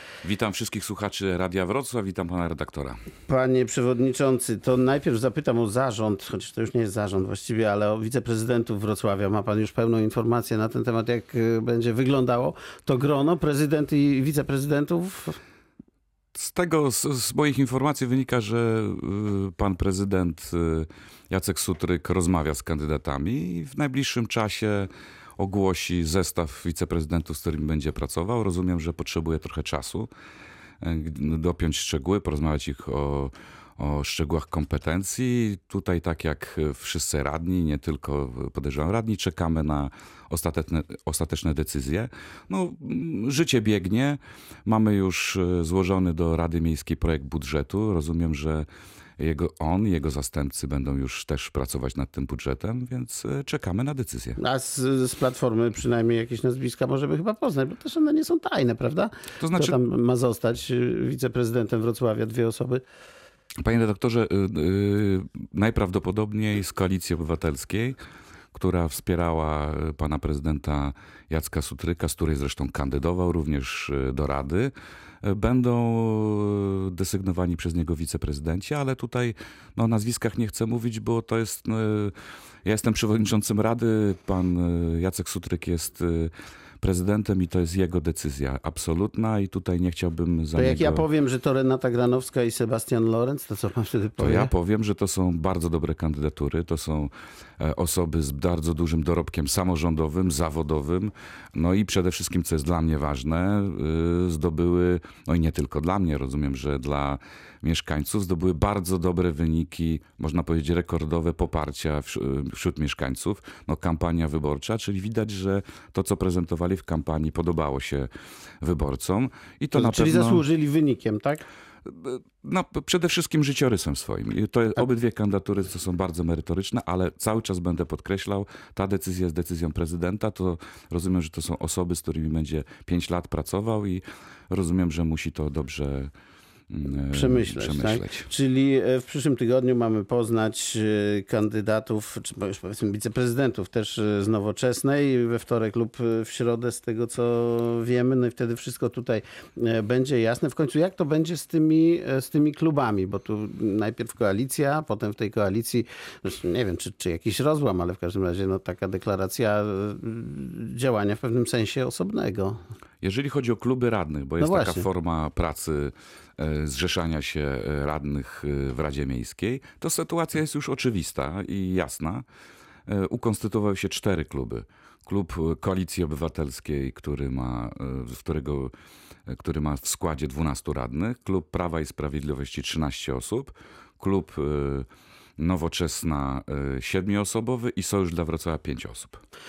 Witam wszystkich słuchaczy Radia Wrocław, witam Pana redaktora. Panie Przewodniczący, to najpierw zapytam o zarząd, chociaż to już nie jest zarząd właściwie, ale o wiceprezydentów Wrocławia. Ma Pan już pełną informację na ten temat, jak y, będzie wyglądało to grono, prezydent i wiceprezydentów? Z tego, z, z, moich informacji wynika, że y, pan prezydent y, Jacek Sutryk rozmawia z kandydatami i w najbliższym czasie ogłosi zestaw wiceprezydentów, z którymi będzie pracował. Rozumiem, że potrzebuje trochę czasu, y, dopiąć szczegóły, porozmawiać ich o, o szczegółach kompetencji. Tutaj, tak jak wszyscy radni, nie tylko podejrzewam radni, czekamy na ostateczne, ostateczne decyzje. No, życie biegnie. Mamy już złożony do Rady Miejskiej projekt budżetu. Rozumiem, że jego, on, jego zastępcy będą już też pracować nad tym budżetem, więc czekamy na decyzję. A z, z Platformy przynajmniej jakieś nazwiska możemy chyba poznać, bo też one nie są tajne, prawda? To znaczy... Kto tam ma zostać wiceprezydentem Wrocławia? Dwie osoby. Panie redaktorze, yy, najprawdopodobniej z Koalicji Obywatelskiej, która wspierała pana prezydenta Jacka Sutryka, z której zresztą kandydował również do Rady, będą desygnowani przez niego wiceprezydenci, ale tutaj no, o nazwiskach nie chcę mówić, bo to jest... Ja jestem przewodniczącym Rady, pan Jacek Sutryk jest prezydentem i to jest jego decyzja absolutna i tutaj nie chciałbym za To jak niego... ja powiem, że to Renata Granowska i Sebastian Lorenz, to co pan wtedy powie? To ja powiem, że to są bardzo dobre kandydatury, to są osoby z bardzo dużym dorobkiem samorządowym, zawodowym, no i przede wszystkim, co jest dla mnie ważne, zdobyły, no i nie tylko dla mnie, rozumiem, że dla mieszkańców zdobyły bardzo dobre wyniki, można powiedzieć rekordowe poparcia wśród mieszkańców. No, kampania wyborcza, czyli widać, że to, co prezentowali w kampanii, podobało się wyborcom. I to, to na czyli pewno... zasłużyli wynikiem, tak? No, przede wszystkim życiorysem swoim. I to obydwie kandydatury to są bardzo merytoryczne, ale cały czas będę podkreślał, ta decyzja jest decyzją prezydenta. To rozumiem, że to są osoby, z którymi będzie pięć lat pracował i rozumiem, że musi to dobrze przemyśleć. przemyśleć. Tak? Czyli w przyszłym tygodniu mamy poznać kandydatów, czy powiedzmy wiceprezydentów też z nowoczesnej, we wtorek lub w środę z tego co wiemy, no i wtedy wszystko tutaj będzie jasne. W końcu jak to będzie z tymi, z tymi klubami, bo tu najpierw koalicja, potem w tej koalicji, nie wiem czy, czy jakiś rozłam, ale w każdym razie no, taka deklaracja działania w pewnym sensie osobnego. Jeżeli chodzi o kluby radnych, bo jest no taka forma pracy zrzeszania się radnych w Radzie Miejskiej, to sytuacja jest już oczywista i jasna. Ukonstytuowały się cztery kluby. Klub Koalicji Obywatelskiej, który ma, w którego, który ma w składzie 12 radnych, klub Prawa i Sprawiedliwości 13 osób, klub Nowoczesna siedmioosobowy i Sojusz dla Wrocławia pięć osób.